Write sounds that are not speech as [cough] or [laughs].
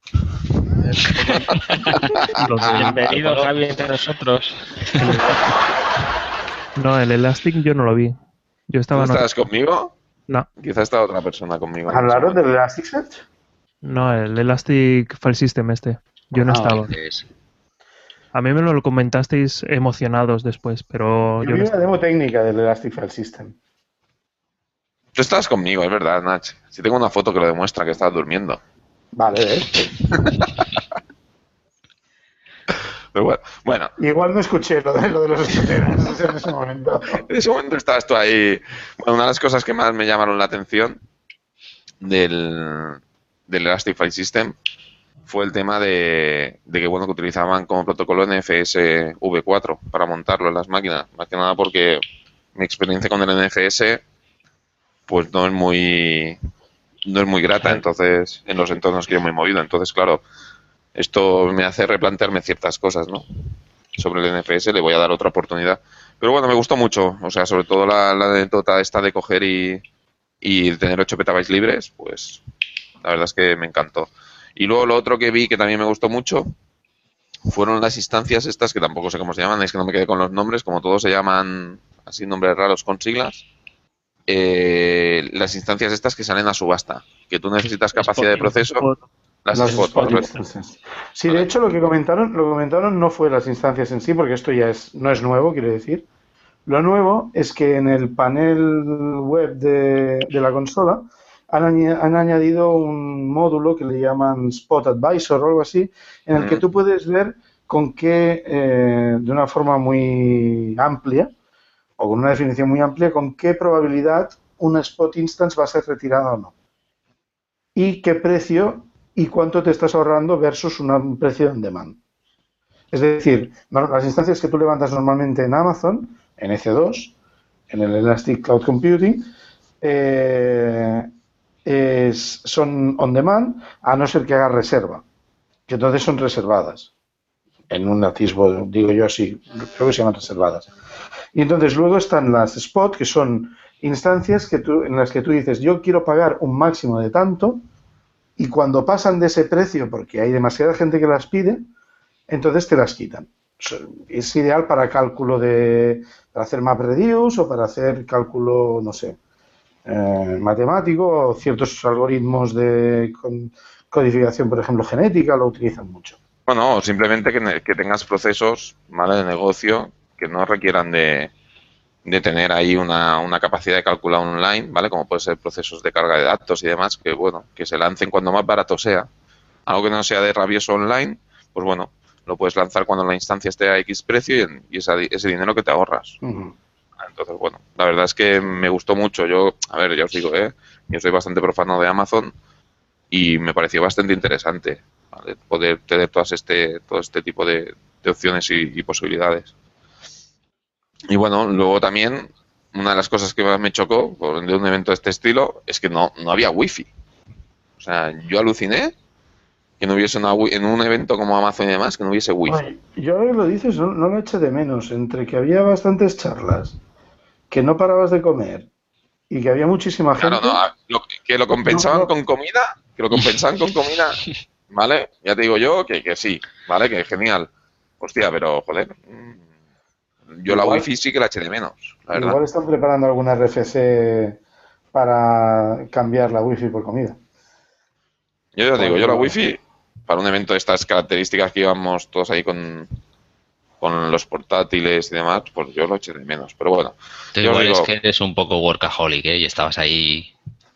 [laughs] Bienvenido, Javi, entre nosotros. [laughs] No, el Elastic yo no lo vi. Yo estaba ¿No estabas conmigo? No. Quizás está otra persona conmigo. ¿Hablaron del Elasticsearch? No, el Elastic File System este. Yo no ah, estaba. A mí me lo comentasteis emocionados después, pero yo, vi una demo técnica del Elastic File System. Tú estabas conmigo, es verdad, Nach. Si tengo una foto que lo demuestra que estabas durmiendo. Vale, ¿eh? [laughs] Pero bueno, Igual no escuché lo de, lo de los escuteras en ese momento. [laughs] En ese momento estabas tú ahí. Bueno, una de las cosas que más me llamaron la atención del, del Elastic File System fue el tema de, que bueno que utilizaban como protocolo NFS V4 para montarlo en las máquinas, más que nada porque mi experiencia con el NFS pues no es muy no es muy grata, entonces en los entornos que yo me he movido, entonces claro, esto me hace replantearme ciertas cosas, ¿no? Sobre el NFS le voy a dar otra oportunidad. Pero bueno, me gustó mucho, o sea, sobre todo la, la anécdota esta de coger y, y tener 8 petabytes libres, pues la verdad es que me encantó. Y luego lo otro que vi que también me gustó mucho fueron las instancias estas, que tampoco sé cómo se llaman, es que no me quedé con los nombres, como todos se llaman así nombres raros con siglas. Eh, las instancias estas que salen a subasta, que tú necesitas capacidad de proceso. Las, Sí, de hecho lo que comentaron, lo que comentaron no fue las instancias en sí, porque esto ya es, no es nuevo, quiero decir. Lo nuevo es que en el panel web de, de la consola han, añadido un módulo que le llaman Spot Advisor o algo así, en el que tú puedes ver con qué, eh, de una forma muy amplia, o con una definición muy amplia, con qué probabilidad una Spot Instance va a ser retirada o no. Y qué precio y cuánto te estás ahorrando versus un precio en demand. Es decir, las instancias que tú levantas normalmente en Amazon, en EC2, en el Elastic Cloud Computing, eh, son on demand, a no ser que haga reserva, que entonces son reservadas. En un atisbo, digo yo así, creo que se llaman reservadas. Y entonces luego están las spot, que son instancias que tú, en las que tú dices, yo quiero pagar un máximo de tanto, y cuando pasan de ese precio, porque hay demasiada gente que las pide, entonces te las quitan. Es ideal para cálculo de, para hacer map o para hacer cálculo, no sé, eh, matemático o ciertos algoritmos de codificación, por ejemplo, genética, lo utilizan mucho. Bueno, simplemente que, que tengas procesos ¿vale? de negocio que no requieran de, de tener ahí una, una, capacidad de cálculo online, ¿vale? Como puede ser procesos de carga de datos y demás, que bueno, que se lancen cuando más barato sea. Algo que no sea de rabioso online, pues bueno, lo puedes lanzar cuando la instancia esté a X precio y, ese dinero que te ahorras. Entonces, bueno, la verdad es que me gustó mucho. Yo, a ver, ya os digo, ¿eh? yo soy bastante profano de Amazon y me pareció bastante interesante poder tener todas este, todo este tipo de, opciones y posibilidades. Y bueno, luego también, una de las cosas que más me chocó de un evento de este estilo es que no, no había wifi. O sea, yo aluciné que no hubiese una en un evento como Amazon y demás, que no hubiese wifi. yo ahora que lo dices, no, no lo eché de menos. Entre que había bastantes charlas, que no parabas de comer y que había muchísima gente. Claro, no, que lo compensaban con comida, que lo compensaban con comida, [laughs] ¿vale? Ya te digo yo que, que sí, ¿vale? Que genial. Hostia, pero joder, yo la wifi sí que la eché de menos. igual están preparando alguna RFC para cambiar la wifi por comida. Yo ya digo, yo la wifi, para un evento de estas características que íbamos todos ahí con, con los portátiles y demás, pues yo lo eché de menos. Pero bueno. Te digo, es que eres un poco workaholic, ¿eh? Y estabas ahí.